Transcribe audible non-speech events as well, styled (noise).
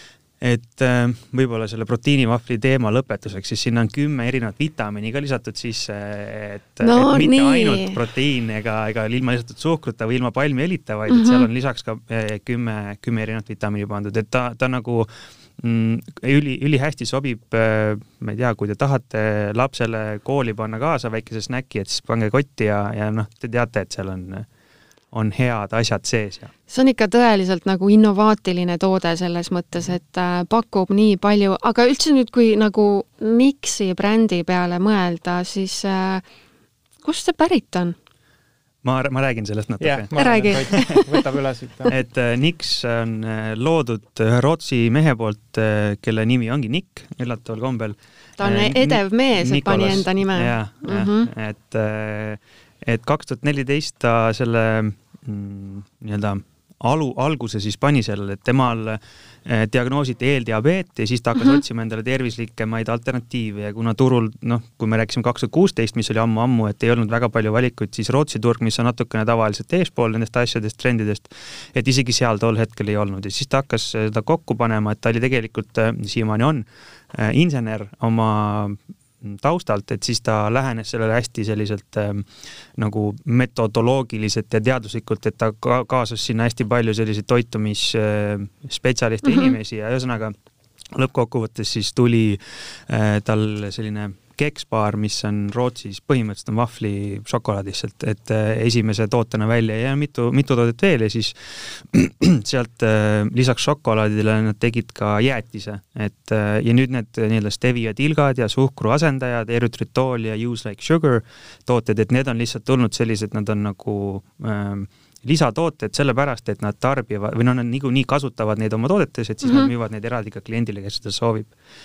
et äh, võib-olla selle proteiinivahvli teema lõpetuseks, siis sinna on kümme erinevat vitamiini ka lisatud sisse, et no,, et mitte nii. ainult proteiin ega, ega ilma lisatud suhkruta või ilma palmiõlita, vaid mm -hmm. et seal on lisaks ka äh, kümme, kümme erinevat vitamiini pandud, et ta, ta nagu mm, üli, ülihästi sobib, äh, ma ei tea, kui te tahate lapsele kooli panna kaasa väikese snäki, et siis pange kotti ja, ja noh, te teate, et seal on on head asjad sees ja. see on ikka tõeliselt nagu innovaatiline toode selles mõttes, et äh, pakub nii palju, aga üldse nüüd, kui nagu Nixi brändi peale mõelda, siis äh, kust see pärit on? ma, ma räägin sellest natuke yeah,. räägi. võtab üles siit. et äh, Nix on äh, loodud ühe Rootsi mehe poolt kelle nimi ongi Nick, üllataval kombel. ta on edev mees, et pani enda nime. jah mm, -hmm. et äh, et kaks tuhat neliteist ta selle mm, nii-öelda alu, alguse siis pani sellele, et temal eh, diagnoositi eeldiabeet ja siis ta hakkas mm -hmm. otsima endale tervislikemaid alternatiive ja kuna turul noh, kui me rääkisime kaks tuhat kuusteist, mis oli ammu-ammu, et ei olnud väga palju valikuid, siis Rootsi turg, mis on natukene tavaliselt eespool nendest asjadest, trendidest, et isegi seal tol hetkel ei olnud ja siis ta hakkas seda kokku panema, et ta oli tegelikult, eh, siiamaani on, eh, insener oma taustalt, et siis ta lähenes sellele hästi selliselt äh, nagu metodoloogiliselt ja teaduslikult, et ta ka kaasas sinna hästi palju selliseid toitumisspetsialiste mm -hmm. inimesi ja ühesõnaga lõppkokkuvõttes siis tuli äh, tal selline keksbaar, mis on Rootsis, põhimõtteliselt on vahvlišokolaad lihtsalt, et äh, esimese tootena välja ja mitu, mitu toodet veel ja siis (clears throat) sealt äh, lisaks šokolaadile nad tegid ka jäätise, et äh, ja nüüd need nii-öelda stevia tilgad ja suhkru asendajad, erytritool ja use like sugar tooted, et need on lihtsalt tulnud sellised, nad on nagu ähm, lisatooted sellepärast, et nad tarbivad või noh, nad niikuinii kasutavad neid oma toodetes, et siis mm -hmm. nad mhm. müüvad neid eraldi ka kliendile, kes seda soovib